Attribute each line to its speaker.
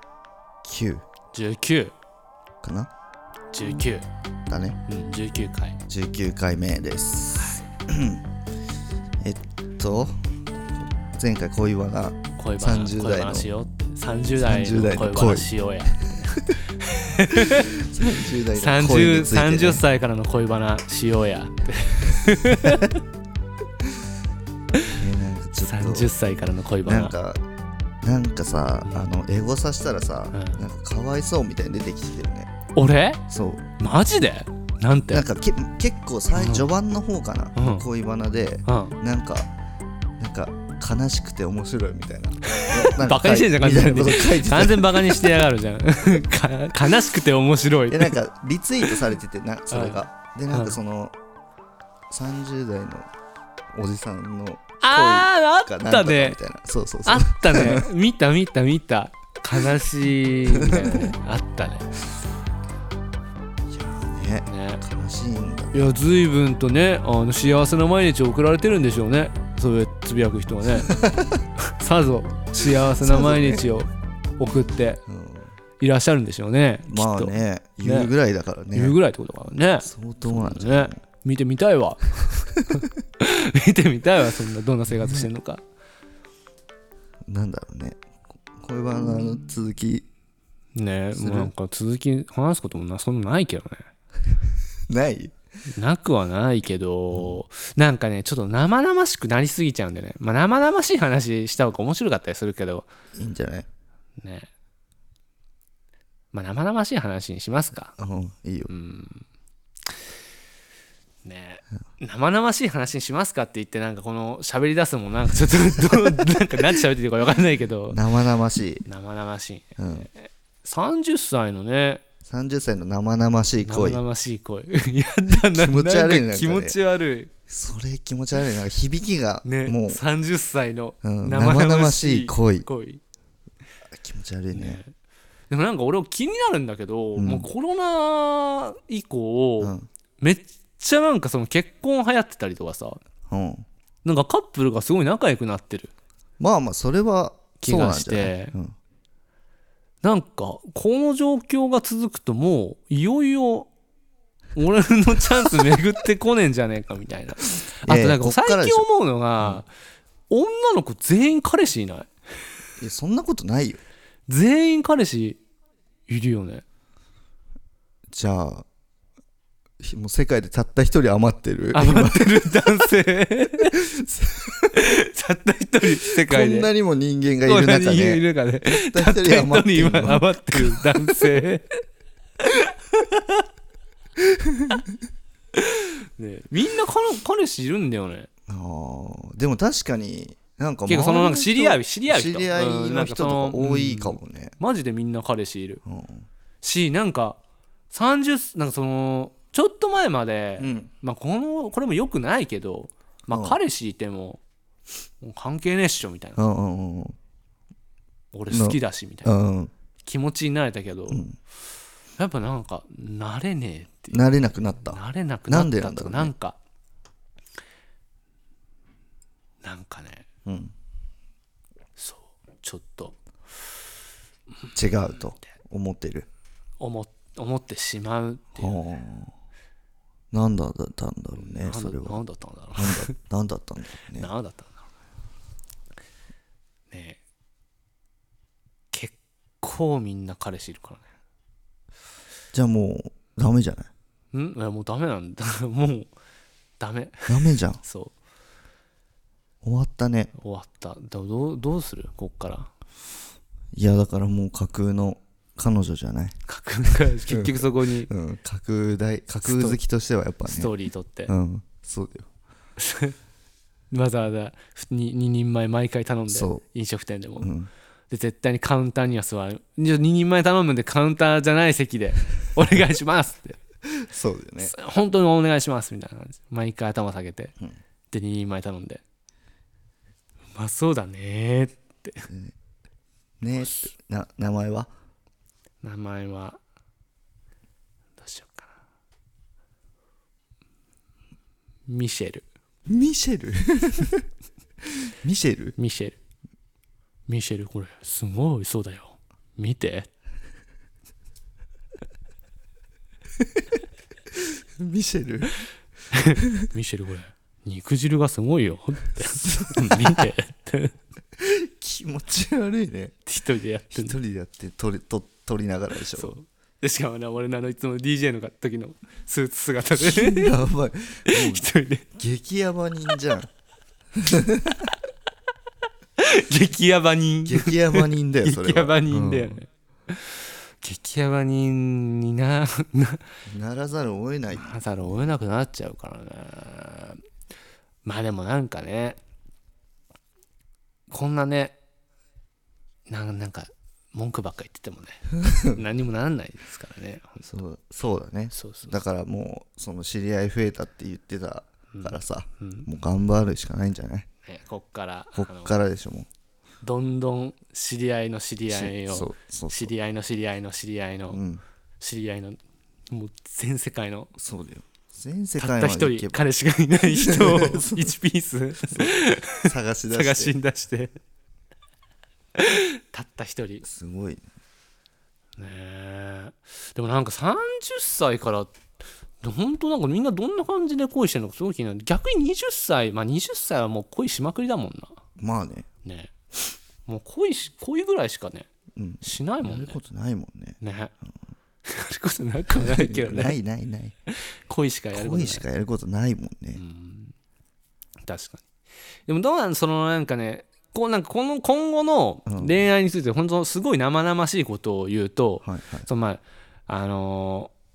Speaker 1: 19
Speaker 2: 1919
Speaker 1: かなだね
Speaker 2: うん19回
Speaker 1: 19回目です、 えっと前回恋バナ
Speaker 2: 恋バナ
Speaker 1: 30
Speaker 2: 恋バナしようって30代
Speaker 1: 30代
Speaker 2: の
Speaker 1: の
Speaker 2: 恋
Speaker 1: 恋
Speaker 2: バナしようや
Speaker 1: 30代 の恋に
Speaker 2: 30,
Speaker 1: ついて、ね、
Speaker 2: 30歳からの恋バナしようや
Speaker 1: えなんかちょっと
Speaker 2: 30歳からの恋バ
Speaker 1: なん
Speaker 2: ナ
Speaker 1: かなんかさあのエゴさしたらさ、
Speaker 2: うん
Speaker 1: なんかかわいそうみたいに出てきてるね
Speaker 2: 俺
Speaker 1: そう
Speaker 2: マジでなんて
Speaker 1: なんかけ結構最
Speaker 2: うん
Speaker 1: 序盤の方かな、
Speaker 2: うん
Speaker 1: 恋バナで
Speaker 2: うん
Speaker 1: なんかなんか悲しくて面白いみ たいなな
Speaker 2: バカにしてんじゃん
Speaker 1: かみたい
Speaker 2: 完全に
Speaker 1: なこと書い てた
Speaker 2: 完全バカにしてやがるじゃん か悲しくて面白い
Speaker 1: でなんかリツイートされててなそれがでなんかその30代のおじさんの
Speaker 2: あー
Speaker 1: か
Speaker 2: あっ
Speaker 1: なんだ
Speaker 2: た
Speaker 1: かみた
Speaker 2: ね
Speaker 1: いなそうそうそう
Speaker 2: あったね見た見た見た悲しいみたいなねあったね
Speaker 1: ね
Speaker 2: ね
Speaker 1: 悲しいんだ
Speaker 2: いや随分とねあの幸せな毎日を送られてるんでしょうねそういうつぶやく人 はねさぞ幸せな毎日を送って
Speaker 1: うん
Speaker 2: いらっしゃるんでしょうねき
Speaker 1: ま
Speaker 2: っ
Speaker 1: あ
Speaker 2: と、
Speaker 1: ね言うぐらいだから
Speaker 2: 言う
Speaker 1: ね
Speaker 2: ぐらいってことかね
Speaker 1: 相当なんじゃない
Speaker 2: ね見てみたい わ見てみたいわそんなどんな生活してんのか
Speaker 1: なんだろうねこ恋バナの続き
Speaker 2: ねもうなんか続き話すこともなそんなないけどね
Speaker 1: ない
Speaker 2: なくはないけど、なんかねちょっと生々しくなりすぎちゃうんでね、まあ、生々しい話した方が面白かったりするけど
Speaker 1: いいんじゃない
Speaker 2: ねまあ生々しい話にしますか
Speaker 1: うんいいよ
Speaker 2: ね生々しい話にしますかって言ってなんかこの喋り出すのもなんかちょっ とどうなんか何喋っていいか分かんないけど
Speaker 1: 生々しい
Speaker 2: 生々しいね
Speaker 1: うん
Speaker 2: 30歳のね
Speaker 1: 30歳の生々しい
Speaker 2: 生
Speaker 1: 恋
Speaker 2: 々しい声 やだな
Speaker 1: 気持ち悪いね
Speaker 2: なんか気
Speaker 1: なんかね
Speaker 2: 持ち悪
Speaker 1: それ気持ち悪いな響きが
Speaker 2: いね
Speaker 1: もう
Speaker 2: 30歳の
Speaker 1: うん
Speaker 2: 生々しい
Speaker 1: 生々しい恋
Speaker 2: 恋
Speaker 1: 気持ち悪いね
Speaker 2: でもなんか俺は気になるんだけど、
Speaker 1: ん
Speaker 2: もうコロナ以降、
Speaker 1: うん
Speaker 2: めっちゃなんかその結婚流行ってたりとかさ
Speaker 1: うん
Speaker 2: なんかカップルがすごい仲良くなってる
Speaker 1: まあまあそれは
Speaker 2: 気
Speaker 1: そうなん
Speaker 2: が
Speaker 1: じゃない
Speaker 2: して
Speaker 1: うん
Speaker 2: なんかこの状況が続くともういよいよ俺のチャンス巡ってこねえんじゃねえかみた いなあとなん
Speaker 1: こ
Speaker 2: か
Speaker 1: っから
Speaker 2: 最
Speaker 1: で
Speaker 2: 近
Speaker 1: しょ
Speaker 2: 思うのが、女の子全員彼氏いない
Speaker 1: いやそんなことないよ
Speaker 2: 全員彼氏い るよね
Speaker 1: じゃあひもう世界でたった一人余ってる
Speaker 2: 余ってる男性 たった一人世
Speaker 1: こ
Speaker 2: 界で
Speaker 1: んなにも人間がいる中
Speaker 2: こんなにい
Speaker 1: で
Speaker 2: る中で
Speaker 1: た
Speaker 2: た
Speaker 1: っ
Speaker 2: ったた
Speaker 1: 一人
Speaker 2: 一
Speaker 1: 余って
Speaker 2: 人
Speaker 1: る
Speaker 2: 今
Speaker 1: の
Speaker 2: 余ってる 男性ねみんな彼彼氏いるんだよね
Speaker 1: あーでも確かになんか
Speaker 2: 結構そのなんか知り合
Speaker 1: い
Speaker 2: い知り合い人
Speaker 1: 知り合い
Speaker 2: うんな
Speaker 1: の
Speaker 2: ん
Speaker 1: 人と
Speaker 2: かそ
Speaker 1: か
Speaker 2: の
Speaker 1: 多いか
Speaker 2: うん
Speaker 1: もね
Speaker 2: マジでみんな彼氏いる
Speaker 1: うん
Speaker 2: しなんか30なんかそのちょっと前まで、
Speaker 1: うん
Speaker 2: まあ、このこれもよくないけど、ま
Speaker 1: うん
Speaker 2: あ、彼氏いても,、もう関係ねえっしょみたいな
Speaker 1: うんうんうん
Speaker 2: 俺好きだしみたいな
Speaker 1: うんうん
Speaker 2: 気持ちになれたけど、
Speaker 1: ん
Speaker 2: やっぱなんか慣れねえっていう
Speaker 1: 慣れなくなった
Speaker 2: 慣れなくな
Speaker 1: なん
Speaker 2: っ
Speaker 1: で
Speaker 2: た
Speaker 1: なんだろ
Speaker 2: とか
Speaker 1: うね
Speaker 2: なんかなんかね
Speaker 1: うん
Speaker 2: そうちょっと
Speaker 1: 違うと思ってる
Speaker 2: 思思ってしまうっていう
Speaker 1: はあなんだったんだろうね
Speaker 2: なん
Speaker 1: そ
Speaker 2: だ
Speaker 1: れは
Speaker 2: なんだったんだ
Speaker 1: な
Speaker 2: ろ
Speaker 1: んだ なんだったんだろう
Speaker 2: う
Speaker 1: ね
Speaker 2: 何だったんだろうねえ結構みんな彼氏いるからね
Speaker 1: じゃあもうダメじ ゃない
Speaker 2: んいやもうダメなんだ もうダメ
Speaker 1: ダメじゃん
Speaker 2: そ
Speaker 1: 終わったね
Speaker 2: う終わったどどうどうするこ っから
Speaker 1: いやだからもう架空の彼女じゃない、
Speaker 2: 架空結局そこに
Speaker 1: うん、架空大架空好きとしてはやっぱね
Speaker 2: ストーリー撮って
Speaker 1: うんそうだよ
Speaker 2: わざわざ2人前毎回頼んで
Speaker 1: そ
Speaker 2: 飲食店でも、
Speaker 1: う、うん、
Speaker 2: で絶対にカウンターには座る2人前頼むんでカウンターじゃない席で お願いしますって
Speaker 1: そうだよね
Speaker 2: 本当にお願いしますみたいな感じ毎回頭下げて、で2人前頼んでうまそうだねー
Speaker 1: ねえってな名前は
Speaker 2: 名前はどうしようかなミシェル
Speaker 1: ミシェルミシェル
Speaker 2: ミシェルミシェルこれすごい美味しそうだよ見て
Speaker 1: ミシェル
Speaker 2: ミシェルこれ肉汁がすごいよって見てって
Speaker 1: 気持ち悪いね
Speaker 2: 一人でやっ
Speaker 1: 一
Speaker 2: てんの
Speaker 1: 人でやって撮り撮撮りながらでし
Speaker 2: そ
Speaker 1: ょ
Speaker 2: う でしかもね俺のあのいつも DJ の時のスーツ姿 で
Speaker 1: やばいもう
Speaker 2: 一人で
Speaker 1: 激ヤバ人じゃん
Speaker 2: 激ヤバ人
Speaker 1: 激ヤバ人だ よそれは
Speaker 2: 激ヤバ人だよね、激ヤバ人にな
Speaker 1: うんならざるを得ない
Speaker 2: なざるを得なくなっちゃうからねまあでもなんかねこんなねななんか文句ばっか言ってても ね何にもならないですからね
Speaker 1: そうそうだね
Speaker 2: そうそう
Speaker 1: だからもうその知り合い増えたって言ってたからさ、
Speaker 2: うん
Speaker 1: もう頑張るしかないんじゃない
Speaker 2: ねこっから
Speaker 1: こ
Speaker 2: あ
Speaker 1: っ
Speaker 2: の
Speaker 1: からでしょも
Speaker 2: どんどん知り合いの知
Speaker 1: う
Speaker 2: り合い
Speaker 1: そ
Speaker 2: を
Speaker 1: うそうそ、
Speaker 2: 知り合いの知り合いの知り合いうの
Speaker 1: うん、
Speaker 2: 知り合いのもう全世界の
Speaker 1: そうだよ全世
Speaker 2: たっ
Speaker 1: 界
Speaker 2: た
Speaker 1: ま
Speaker 2: 一
Speaker 1: で行け
Speaker 2: 人
Speaker 1: ば
Speaker 2: 彼氏がいな い人を1ピース
Speaker 1: 探し出して
Speaker 2: 探し出してたった一人
Speaker 1: すごいね
Speaker 2: ねえでもなんか30歳から本当なんかみんなどんな感じで恋してるのかすごい気になる逆に20歳まあ20歳はもう恋しまくりだもん
Speaker 1: まあね
Speaker 2: なねえもう恋し恋ぐらいしかね
Speaker 1: うん
Speaker 2: しないも
Speaker 1: や
Speaker 2: ん
Speaker 1: る
Speaker 2: ね
Speaker 1: ことないもんね
Speaker 2: ねえやることなくはないけど
Speaker 1: な
Speaker 2: ね
Speaker 1: いないない
Speaker 2: 恋しかやることな
Speaker 1: 恋
Speaker 2: い
Speaker 1: しかやることないもんね、
Speaker 2: 確かにでもどうなんそのなんかねこうなんかこの今後の恋愛について本当すごい生々しいことを言うと、
Speaker 1: はいはい
Speaker 2: そのまああのー